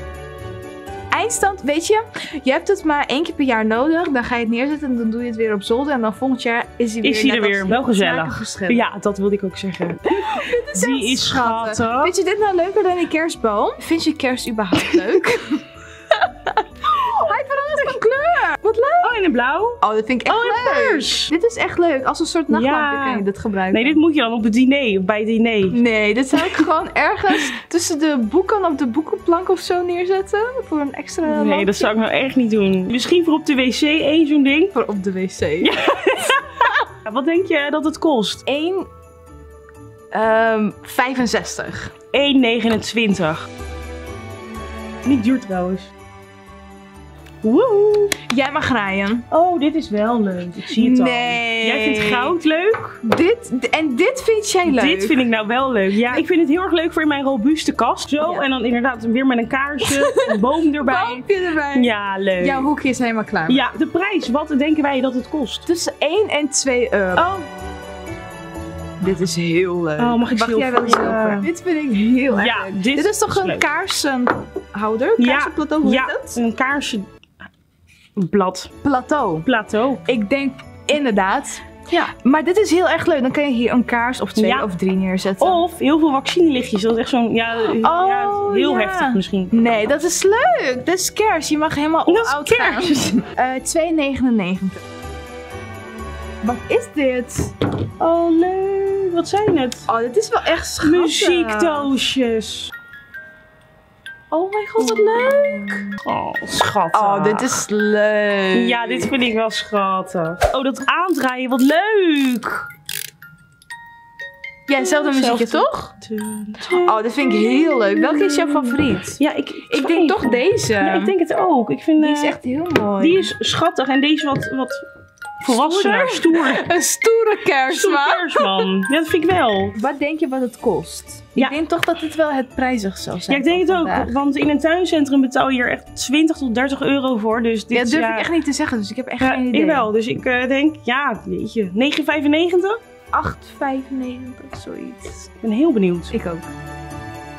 Eindstand, weet je, je hebt het maar één keer per jaar nodig. Dan ga je het neerzetten en dan doe je het weer op zolder. En dan volgend jaar is hij weer Is hij er weer. Wel gezellig. Ja, dat wilde ik ook zeggen. die is schattig. Vind je dit nou leuker dan die kerstboom? Vind je kerst überhaupt leuk? Oh, blauw? Oh, dat vind ik echt Oh, leuk. pers. Dit is echt leuk. Als een soort nachtlampje Ja. kan je dit gebruiken. Nee, dit moet je dan op het diner, of bij het diner. Nee, dit zou ik gewoon ergens tussen de boeken op de boekenplank of zo neerzetten. Voor een extra Nee, lampje. dat zou ik nou echt niet doen. Misschien voor op de wc één zo'n ding. Voor op de wc. Ja, wat denk je dat het kost? 1, ehm 65. 1,29. Niet duur trouwens. Woehoe. Jij mag rijden. Oh, dit is wel leuk. Ik zie het al. Nee. Jij vindt goud leuk? Dit, en dit vind jij leuk? Dit vind ik nou wel leuk. Ja, ik vind het heel erg leuk voor in mijn robuuste kast. Zo, Ja. en dan inderdaad weer met een kaarsje, een boom erbij. Boompje erbij. Ja, leuk. Jouw hoekje is helemaal klaar. Ja, de prijs. Wat denken wij dat het kost? Tussen 1 en 2 euro. Oh, Dit is heel leuk. Oh, mag ik Wacht, jij wel zilver? Ja. Dit vind ik heel erg Ja, leuk. dit Dit is toch is een leuk. kaarsenhouder? Kaarsenplateau, hoe ja, heet het? een kaarsje... Blad. Plateau. Plateau. Ik denk inderdaad. Ja. Maar dit is heel erg leuk. Dan kan je hier een kaars of twee Ja. of drie neerzetten. Of heel veel vaccinelichtjes. Dat is echt zo'n... Ja, ja, Oh, heel ja. heftig misschien. Nee, dat is leuk. Dat is kerst. Je mag helemaal is oud gaan. kerst. Eh 2,99. Wat is dit? Oh, leuk. Wat zijn het? Oh, dit is wel echt schattig. Muziekdoosjes. Oh mijn god, wat leuk. Oh, schattig. Oh, dit is leuk. Ja, dit vind ik wel schattig. Oh, dat aandraaien, wat leuk. Ja, hetzelfde muziekje, toch? Oh, dit vind ik heel leuk. Welke is jouw favoriet? Ja, ik, Ik denk toch deze. Ja, ik denk het ook. Ik vind, Die is eh, echt heel mooi. die is schattig en deze wat, wat volwassener, stoer. Een stoere kerstman. Stoer kerstman. Ja, dat vind ik wel. Wat denk je wat het kost? Ja. Ik denk toch dat dit wel het prijzig zou Ja, zijn. ik denk het ook. vandaag. Want in een tuincentrum betaal je hier echt 20 tot 30 euro voor. Dus dit Ja, dat durf ja, ik echt niet te zeggen, dus ik heb echt ja, geen idee. ik wel. Dus ik eh, denk, ja, weet je, 9,95? 8,95, zoiets. Ik ben heel benieuwd. Ik ook.